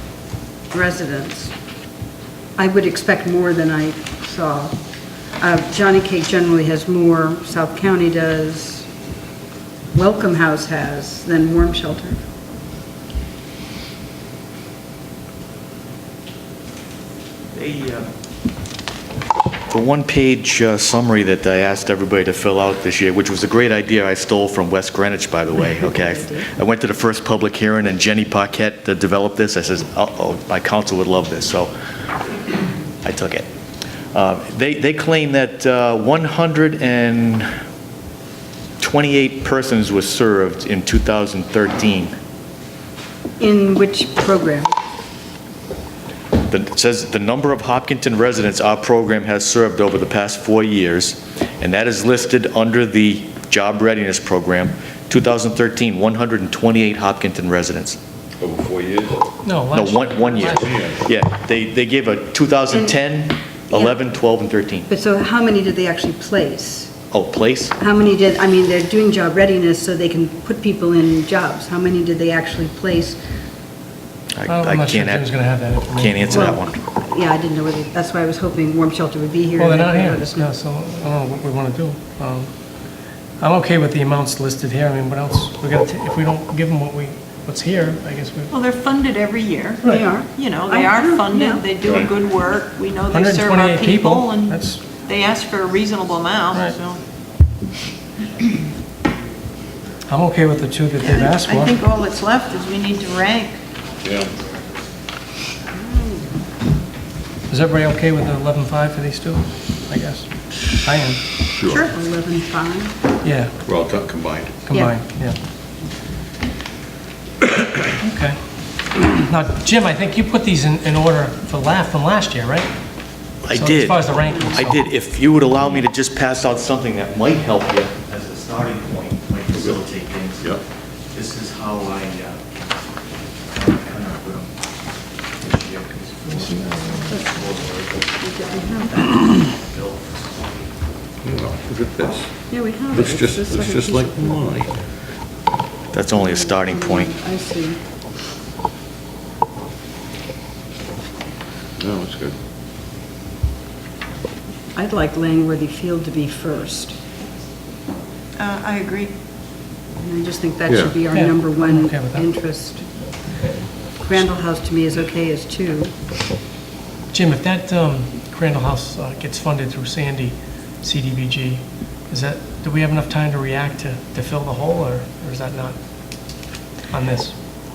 residents. I would expect more than I saw. Uh, Johnny Cake generally has more, South County does, Welcome House has, than Warm Shelter. They, uh, The one-page uh, summary that I asked everybody to fill out this year, which was a great idea I stole from West Greenwich, by the way, okay? I went to the first public hearing, and Jenny Paquette that developed this, I says, uh-oh, my council would love this, so I took it. Uh, They they claim that uh, 128 persons were served in 2013. In which program? The- It says, "The number of Hopkinton residents our program has served over the past four years," and that is listed under the Job Readiness Program, 2013, 128 Hopkinton residents. Over four years? No, No, last year. one, one year. Yeah, they, they gave a 2010, 11, 12, and 13. But so how many did they actually place? Oh, place? How many did, I mean, they're doing job readiness so they can put people in jobs. How many did they actually place? I Oh, I'm I not sure can't, Jim's a- going to have that information. can't answer that one. Yeah, I didn't know whether, that's why I was hoping Warm Shelter would be here. Well, they're and not they'd here, let us know. yeah, so I don't know what we want to do. Um, I'm okay with the amounts listed here, I mean, what else, we got, if we don't give them what we, what's here, I guess we, Well, they're funded every year. They are. You know, they I know, are yeah. funded, they do good work, we know they serve our 128 people, people, and that's, they ask for a reasonable Right. amount, so. I'm okay with the two that they've asked I think for. all that's left is we need to rank. Yeah. Is everybody okay with the 11.5 for these two? I guess. I am, Sure. Eleven five. yeah, We're all done combined. combined, yeah. Okay. Now, Jim, I think you put these in, in order for la, from last year, right? I So, as did. far as the rankings, I so- did. If you would allow me to just pass out something that might help you as a starting point, might facilitate things. Yep. This is how I, um, uh. Well, Look at this. Yeah, we have. Looks just, looks just like mine. That's only a starting point. I see. No, it's good. I'd like Langworthy Field to be first. Uh, I agree. And I just think that Yeah. should be our Yeah, number I'm one okay with that. interest. Crandall House to me is okay as two. Jim, if that um, Crandall House uh, gets funded through Sandy, CDBG, is that, do we have enough time to react to, to fill the hole, or or is that not on this?